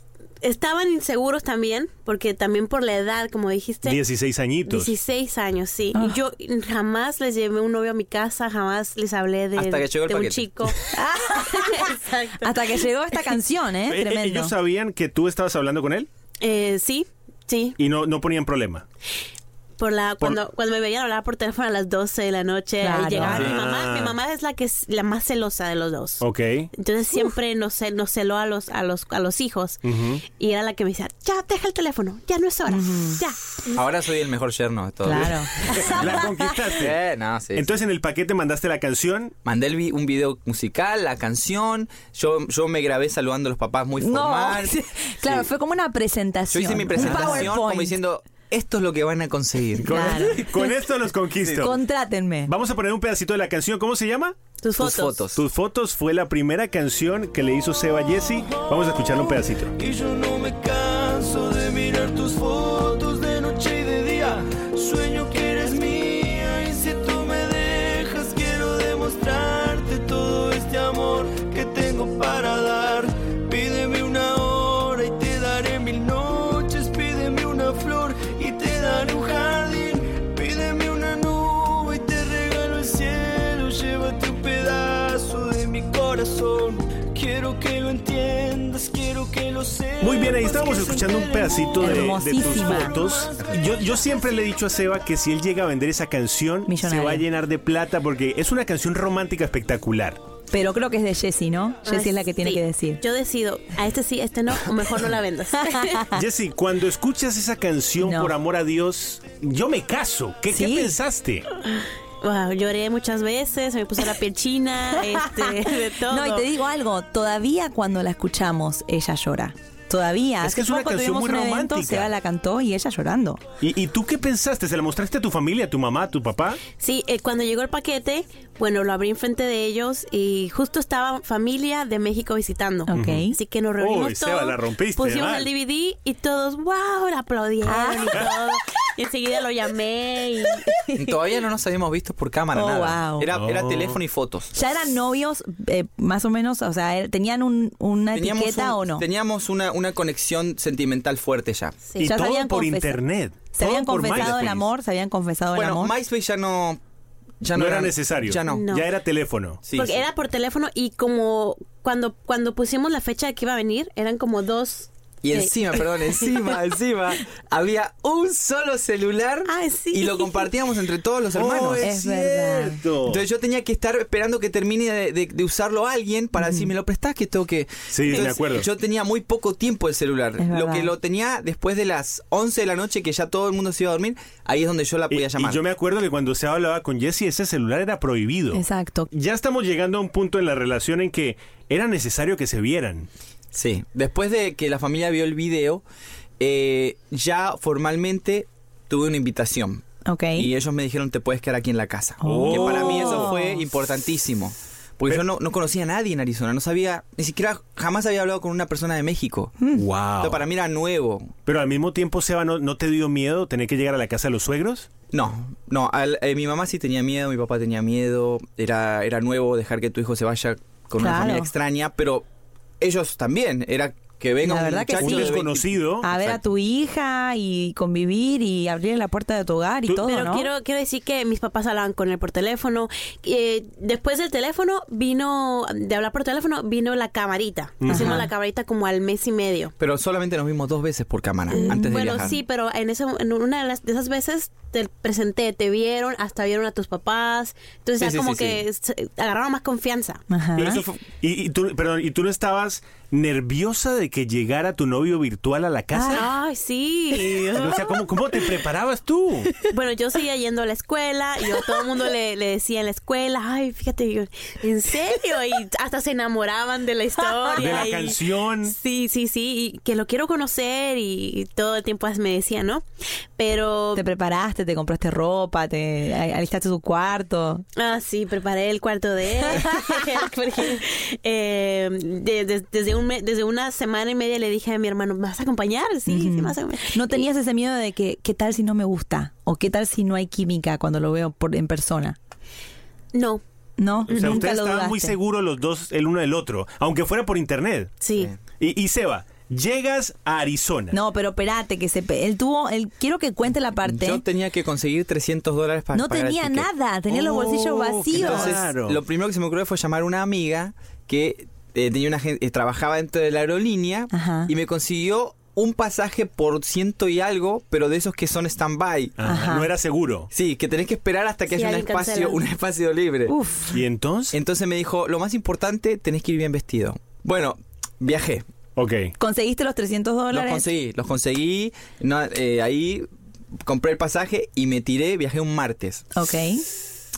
estaban inseguros también, porque también por la edad, como dijiste. 16 añitos. 16 años, sí. Y yo jamás les llevé un novio a mi casa, jamás les hablé de, Hasta que llegó el de un paquete. chico. Hasta que llegó esta canción, ¿eh? Eh, eh, Tremendo. ¿Ellos sabían que tú estabas hablando con él? Eh, sí, sí. Y no, no ponían problema. Por la, Por- Cuando, cuando me veían hablar por teléfono a las 12 de la noche, ahí Claro. llegaba mi Ah. mamá. Mi mamá es la que es la más celosa de los dos. Ok. Entonces siempre nos, ce- nos celó a los, a los, a los hijos. Ujú. Y era la que me decía, ya, deja el teléfono, ya no es hora, ya. Ahora soy el mejor yerno de todos. Claro. ¿La conquistaste? Eh, no, sí, Entonces en el paquete mandaste la canción. Mandé el vi- un video musical, la canción. Yo, yo me grabé saludando a los papás muy No, formal. claro, fue como una Yo presentación. hice mi un presentación como PowerPoint. diciendo, esto es lo que van a conseguir. Con, con esto los conquisto. Contrátenme. Vamos a poner un pedacito de la canción. ¿Cómo se llama? Tus fotos. fotos. Tus fotos fue la primera canción que le hizo Seba Jesse. Vamos a escucharlo un pedacito. Y yo no me canso de mirar tus fotos de noche y de día. Sueño que eres mía y si tú me dejas quiero demostrarte todo este amor que tengo para dar. Pídeme una hora y te daré mil noches. Pídeme una flor y te daré un jardín. Pídeme una nube y te regalo el cielo. Llévate un pedazo de mi corazón. Quiero que lo entiendas, quiero que lo sepas. Muy bien, ahí estábamos escuchando un pedacito de, de tus Hermosísima. fotos. Yo, yo siempre le he dicho a Seba que si él llega a vender esa canción, se va a llenar de plata porque es una canción romántica espectacular. Pero creo que es de Jessie, Ah, ¿no? Jessie es la que tiene que decir. Yo decido, a este sí, a este no, o mejor no la vendas. Jessy, cuando escuchas esa canción por amor a Dios, yo me caso. ¿Qué, qué pensaste? Wow, lloré muchas veces, me puse la piel china, este, de todo. No, y te digo algo, todavía cuando la escuchamos, ella llora. Todavía. Es Hace que es una poco canción tuvimos muy un evento, romántica. Seba la cantó y ella llorando. ¿Y, y tú qué pensaste? ¿Se la mostraste a tu familia, a tu mamá, a tu papá? Sí, eh, cuando llegó el paquete, bueno, lo abrí enfrente de ellos y justo estaba familia de México visitando. Ok. Así que nos reunimos Uy, todos. Seba, la rompiste, Pusimos mal. el DVD y todos, wow, la aplaudieron y todo. Y enseguida lo llamé y... Todavía no nos habíamos visto por cámara, Oh, nada. wow. Era, era Oh. teléfono y fotos. ¿Ya eran novios, eh, más o menos? O sea, er- ¿tenían un- una etiqueta un- o no? Teníamos una, una conexión sentimental fuerte ya. Y Ya se todo habían por confesa- internet. ¿Se habían confesado el amor? ¿Se habían confesado el Bueno, amor? MySpace ya no... Ya no, no, era necesario. Ya no. Ya era teléfono. Porque era por teléfono y como cuando, cuando pusimos la fecha de que iba a venir, eran como dos... Y eh, encima, perdón, encima, encima, había un solo celular Ah, y lo compartíamos entre todos Oh, los hermanos. es Es verdad. cierto. Entonces yo tenía que estar esperando que termine de, de- de usarlo alguien para decir, ¿me lo prestás? Que tengo que... Sí, de acuerdo. Yo tenía muy poco tiempo el celular. Es Lo verdad. que lo tenía después de las 11 de la noche, que ya todo el mundo se iba a dormir, ahí es donde yo la podía llamar. Y yo me acuerdo que cuando se hablaba con Jesse, ese celular era prohibido. Exacto. Ya estamos llegando a un punto en la relación en que era necesario que se vieran. Sí. Después de que la familia vio el video, eh, ya formalmente tuve una invitación. Ok. Y ellos me dijeron, te puedes quedar aquí en la casa. Oh. Que para mí eso fue importantísimo. Porque yo no, no conocía a nadie en Arizona, no sabía, ni siquiera jamás había hablado con una persona de México. Hmm. Wow. para mí era nuevo. Pero al mismo tiempo, Seba, ¿no, no te dio miedo tener que llegar a la casa de los suegros? No, no, al- eh, mi mamá sí tenía miedo, mi papá tenía miedo, era, era nuevo dejar que tu hijo se vaya con una Claro. familia extraña, pero ellos también, era que venga La un verdad que muchacho sí. de 20. A ver a tu hija y convivir y abrir la puerta de tu hogar y todo, Pero ¿no? quiero, quiero decir que mis papás hablaban con él por teléfono. Eh, después del teléfono vino, de hablar por teléfono, vino la camarita. Ujú. Hicimos la camarita como al mes y medio. Pero solamente nos vimos dos veces por cámara antes de bueno, viajar. sí, pero en, ese, en una de, las- de esas veces te presenté, te vieron, hasta vieron a tus papás. Entonces Sí, ya sí, como sí, que se- agarraron más confianza. Pero eso fue- y, y tú, perdón, ¿y tú no estabas nerviosa de que llegara tu novio virtual a la casa? Ay, sí. O sea, ¿cómo, cómo te preparabas tú? Bueno, yo seguía yendo a la escuela, y yo todo el mundo le, le decía en la escuela, ay, fíjate, yo, en serio, y hasta se enamoraban de la historia. De la y- canción. Sí, sí, sí, y que lo quiero conocer y, y todo el tiempo me decía, ¿no? Pero... Te preparaste, te compraste ropa, te a- alistaste tu cuarto. Ah, sí, preparé el cuarto de él. Porque, eh, de- de- desde, un me- desde una semana y media le dije a mi hermano, ¿me vas a acompañar? Sí, sí, me vas a acompañar. ¿No tenías ese miedo de que qué tal si no me gusta? ¿O qué tal si no hay química cuando lo veo por, en persona? No. No, O sea, nunca ustedes lo estaban muy dudaste. seguros los dos el uno del otro, aunque fuera por internet. Sí. Y, y Seba, Llegas a Arizona. No, pero espérate, que se pe- él tuvo, él quiero que cuente la parte. Yo tenía que conseguir 300 dólares para no pagar el tenía ticket. nada, tenía los Oh, bolsillos vacíos. Entonces, lo primero que se me ocurrió fue llamar a una amiga que eh, tenía una gen- eh, trabajaba dentro de la aerolínea y me consiguió un pasaje por ciento y algo, pero de esos que son stand-by. Ah. Ajá. No era seguro. Sí, que tenés que esperar hasta que Sí, haya un alguien espacio, cancela. un espacio libre. ¿Y entonces? Entonces me dijo, lo más importante, tenés que ir bien vestido. Bueno, viajé. Ok. ¿Conseguiste los 300 Los dólares? conseguí, los conseguí. no, eh, ahí compré el pasaje y me tiré, viajé un martes. Ok.